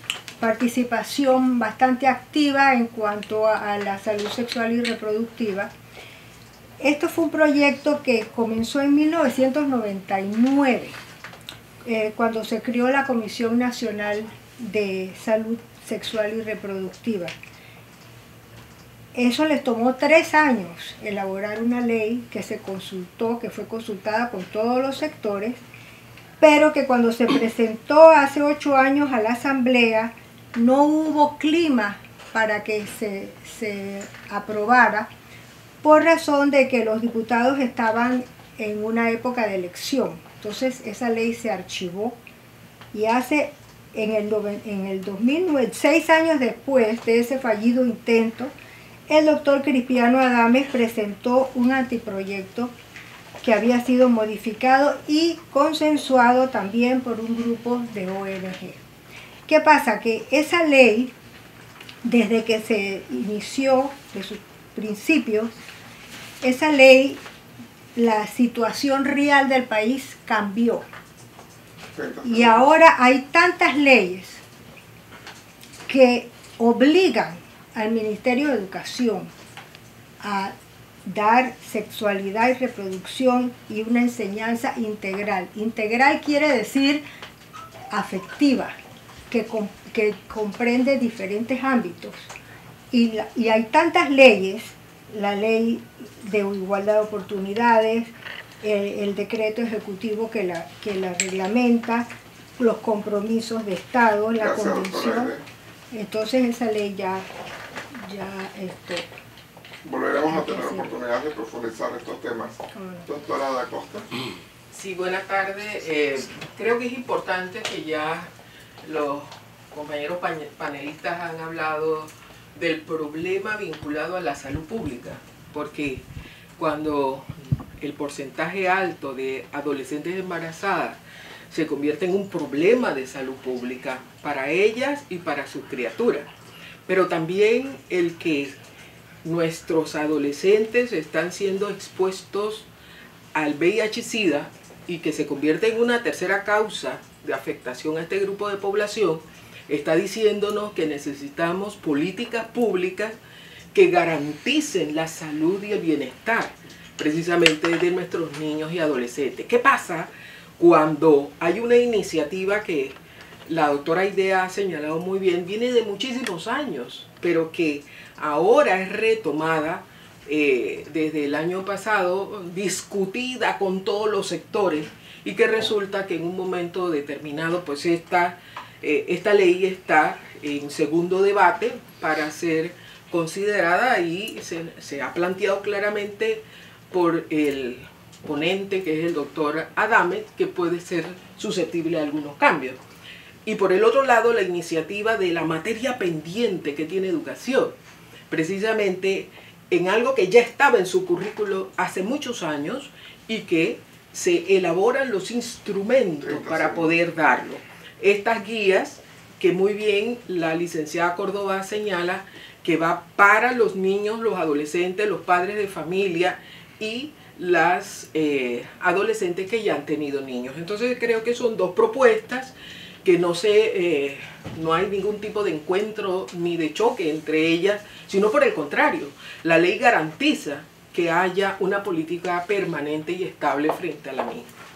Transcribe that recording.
participación bastante activa en cuanto a, la salud sexual y reproductiva. Esto fue un proyecto que comenzó en 1999, eh, cuando se creó la Comisión Nacional de Salud Sexual y Reproductiva. Eso les tomó tres años elaborar una ley que se consultó, que fue consultada con todos los sectores, pero que cuando se presentó hace ocho años a la Asamblea no hubo clima para que se, se aprobara por razón de que los diputados estaban en una época de elección. Entonces esa ley se archivó y hace en el, en el 2009, seis años después de ese fallido intento, el doctor Cristiano Adames presentó un antiproyecto que había sido modificado y consensuado también por un grupo de ONG. ¿Qué pasa? Que esa ley, desde que se inició, de sus principios, esa ley, la situación real del país cambió. Y ahora hay tantas leyes que obligan al Ministerio de Educación a dar sexualidad y reproducción y una enseñanza integral. Integral quiere decir afectiva, que, que comprende diferentes ámbitos. Y, y, hay tantas leyes, la ley de igualdad de oportunidades, el, decreto ejecutivo que la, que la reglamenta, los compromisos de Estado, la convención. Entonces esa ley ya ya este, volveremos a tener oportunidad de profundizar estos temas. Doctora Da Costa. Sí, buenas tardes. Eh, creo que es importante que ya los compañeros panelistas han hablado del problema vinculado a la salud pública, porque cuando el porcentaje alto de adolescentes embarazadas se convierte en un problema de salud pública para ellas y para sus criaturas. Pero también el que nuestros adolescentes están siendo expuestos al VIH-Sida y que se convierte en una tercera causa de afectación a este grupo de población, está diciéndonos que necesitamos políticas públicas que garanticen la salud y el bienestar precisamente de nuestros niños y adolescentes. ¿Qué pasa cuando hay una iniciativa que la doctora Idea ha señalado muy bien, viene de muchísimos años, pero que ahora es retomada eh, desde el año pasado, discutida con todos los sectores y que resulta que en un momento determinado, pues esta, eh, esta ley está en segundo debate para ser considerada y se, se ha planteado claramente por el ponente, que es el doctor Adame, que puede ser susceptible a algunos cambios. Y por el otro lado, la iniciativa de la materia pendiente que tiene educación, precisamente en algo que ya estaba en su currículo hace muchos años y que se elaboran los instrumentos para poder darlo. Estas guías que muy bien la licenciada Córdoba señala que va para los niños, los adolescentes, los padres de familia y las eh, adolescentes que ya han tenido niños. Entonces creo que son dos propuestas que no, se, eh, no hay ningún tipo de encuentro ni de choque entre ellas, sino por el contrario, la ley garantiza que haya una política permanente y estable frente a la misma.